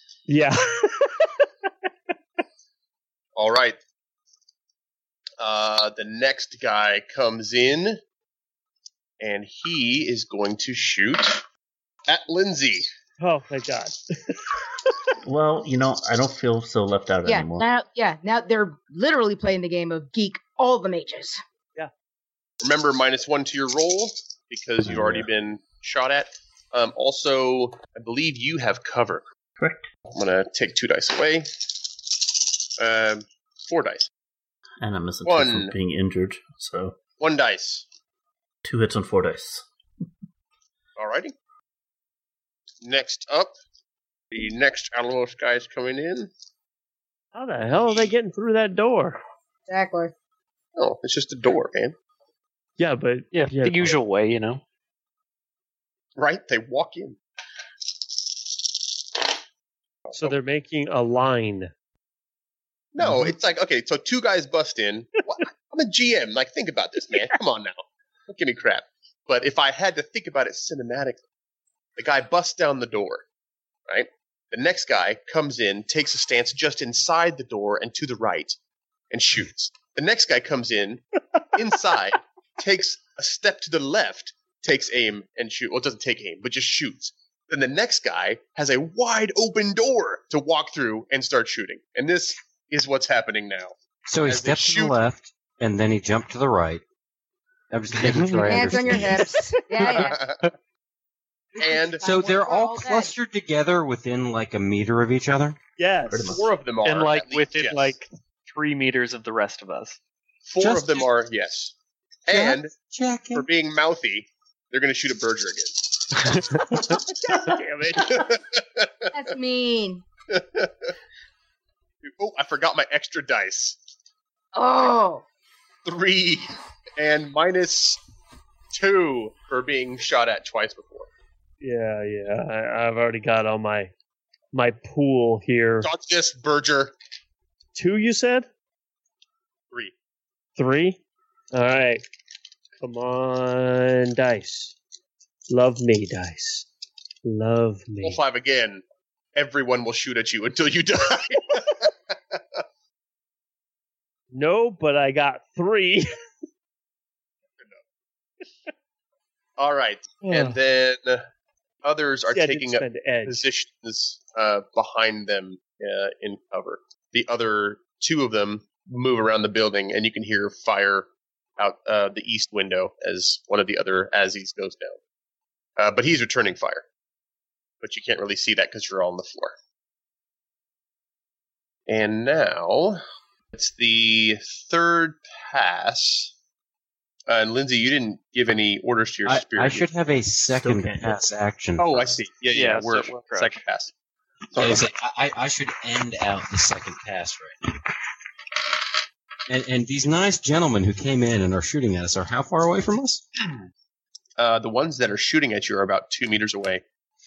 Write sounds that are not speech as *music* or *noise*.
Yeah. *laughs* All right. Uh, the next guy comes in, and he is going to shoot at Lindsay. oh my god. *laughs* Well, you know, I don't feel so left out yeah, anymore. now, yeah. Now they're literally playing the game of geek all the mages. Remember, minus one to your roll because you've already been shot at. Um, also, I believe you have cover. Correct. I'm gonna take two dice away. Um, four dice. And I'm missing One. two from being injured, so One dice. two hits on four dice. Alrighty. Next up, the next Alamos guy's coming in. How the hell are they getting through that door? Exactly. Oh, it's just a door, man. Yeah, but Yeah, Yeah. the usual way, you know. Right? They walk in. so they're making a line. No, it's like okay, so two guys bust in. What? I'm a GM. Like, think about this, man. Come on now. Don't give me crap. But if I had to think about it cinematically, the guy busts down the door, right? The next guy comes in, takes a stance just inside the door and to the right, and shoots. The next guy comes in, inside, takes a step to the left, takes aim and shoot. Well, it doesn't take aim, but just shoots. Then the next guy has a wide open door to walk through and start shooting. And this is what's happening now. So he As they stepped to the shoot- left, and then he jumped to the right. I'm just making sure I Hands on understand. your hips. Yeah, yeah. *laughs* and So they're all clustered. clustered together within like a meter of each other? Pretty Yes. much. four of them are. and like at least, within yes. like three meters of the rest of us. four Just- of them are, yes. Yeah. And Check for it. being mouthy, they're going to shoot a Berger again. Damn *laughs* it. That's mean. oh, I forgot my extra dice. Oh, Three and minus two for being shot at twice before. Yeah, yeah. I, I've already got all my my pool here. Dodge this, Berger. Two, you said? Three. Three? All right. Come on, dice. Love me, dice. Love Roll me. five again. Everyone will shoot at you until you *laughs* die. No, but I got three. All right. *laughs* And then others are See, I did taking up spend edge. positions uh, behind them uh, in cover. The other two of them move around the building, and you can hear fire out uh, the east window as one of the other Aziz goes down. Uh, but he's returning fire, but you can't really see that because you're all on the floor. And now it's the third pass. Uh, and Lindsay, you didn't give any orders to your I, spirit. I yet. should have a second can't hit. pass action. Oh, I see. Yeah, yeah. Yeah, we're so we're second pass. Yeah, it's like, I, I I should end out the second pass right now. And, and these nice gentlemen who came in and are shooting at us are how far away from us? Uh, the ones that are shooting at you are about two meters away.